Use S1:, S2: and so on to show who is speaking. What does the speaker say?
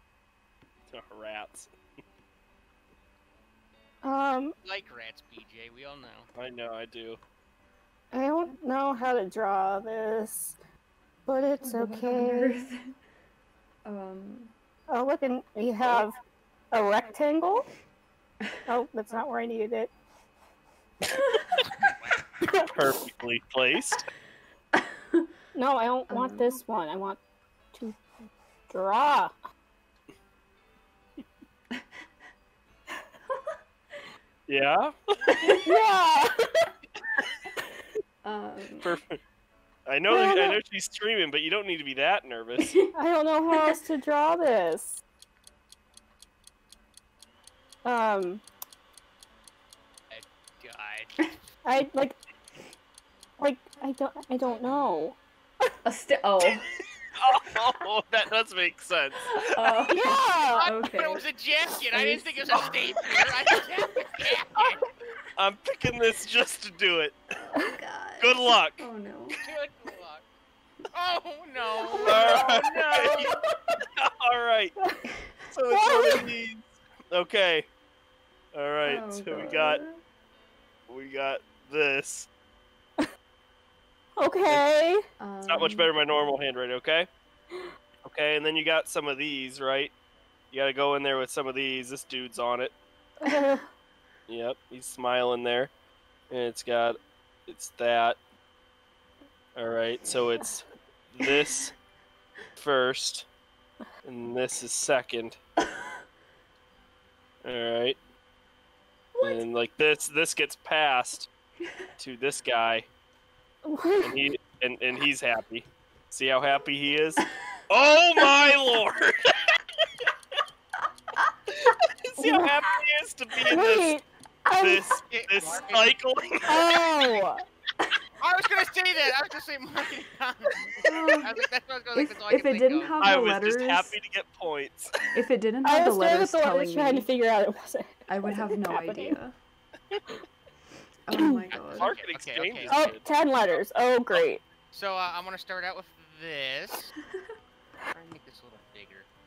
S1: Oh, rats.
S2: Um,
S3: Like rats, BJ. We all know.
S1: I know, I do.
S2: I don't know how to draw this, but it's okay.
S4: um,
S2: Oh, look, and we have a rectangle. Oh, that's not where I needed it.
S1: Perfectly placed.
S2: No, I don't want
S4: Um.
S2: this one. I want to draw.
S1: Yeah?
S2: Yeah.
S4: um,
S1: Perfect. I know
S2: Well,
S1: I know she's streaming, but you don't need to be that nervous.
S2: I don't know how else to draw this. Um,
S3: God.
S2: I like, like I don't, I don't know.
S4: A sti- oh,
S1: oh, that does make sense.
S4: uh,
S2: Yeah.
S3: I
S4: Okay.
S3: thought it was a jacket. I
S4: Are
S3: didn't think it was a stapler. I just had the jacket.
S1: I'm picking this just to do it.
S4: oh god.
S1: Good luck.
S4: Oh no.
S3: Good luck. Oh no.
S1: All
S3: Oh no.
S1: All right. So it's one of these. Okay. All right.
S4: Oh,
S1: so we got we got this.
S2: Okay.
S1: It's not much better than my normal mm-hmm. handwriting. Okay. Okay, and then you got some of these, right? You got to go in there with some of these. This dude's on it. Yep, he's smiling there. And it's got it's that. All right, so it's this first and this is second. All right. And like this this gets passed to this guy and he and, and he's happy. See how happy he is? Oh my lord! See how happy he is to be in this
S2: Wait. I'm,
S1: this
S3: It-
S1: this
S3: market-
S1: cycling.
S2: oh.
S3: I was gonna say that. I was gonna say marketing comments. I was like, that's what I was gonna like,
S4: if,
S3: that's all I
S4: if it didn't
S3: of.
S4: have
S1: I
S4: the
S1: was just happy to get points.
S4: if it didn't
S2: I
S4: have the
S2: was
S4: letters
S2: at the letters
S4: telling
S2: trying to figure out it wasn't.
S4: I would have no
S2: happening.
S4: idea. Oh my god.
S1: Market
S3: okay,
S1: exchange
S3: okay.
S1: is
S2: Oh, 10 letters. Oh, great.
S3: So uh, I'm gonna start out with this. Try and make this a little bigger.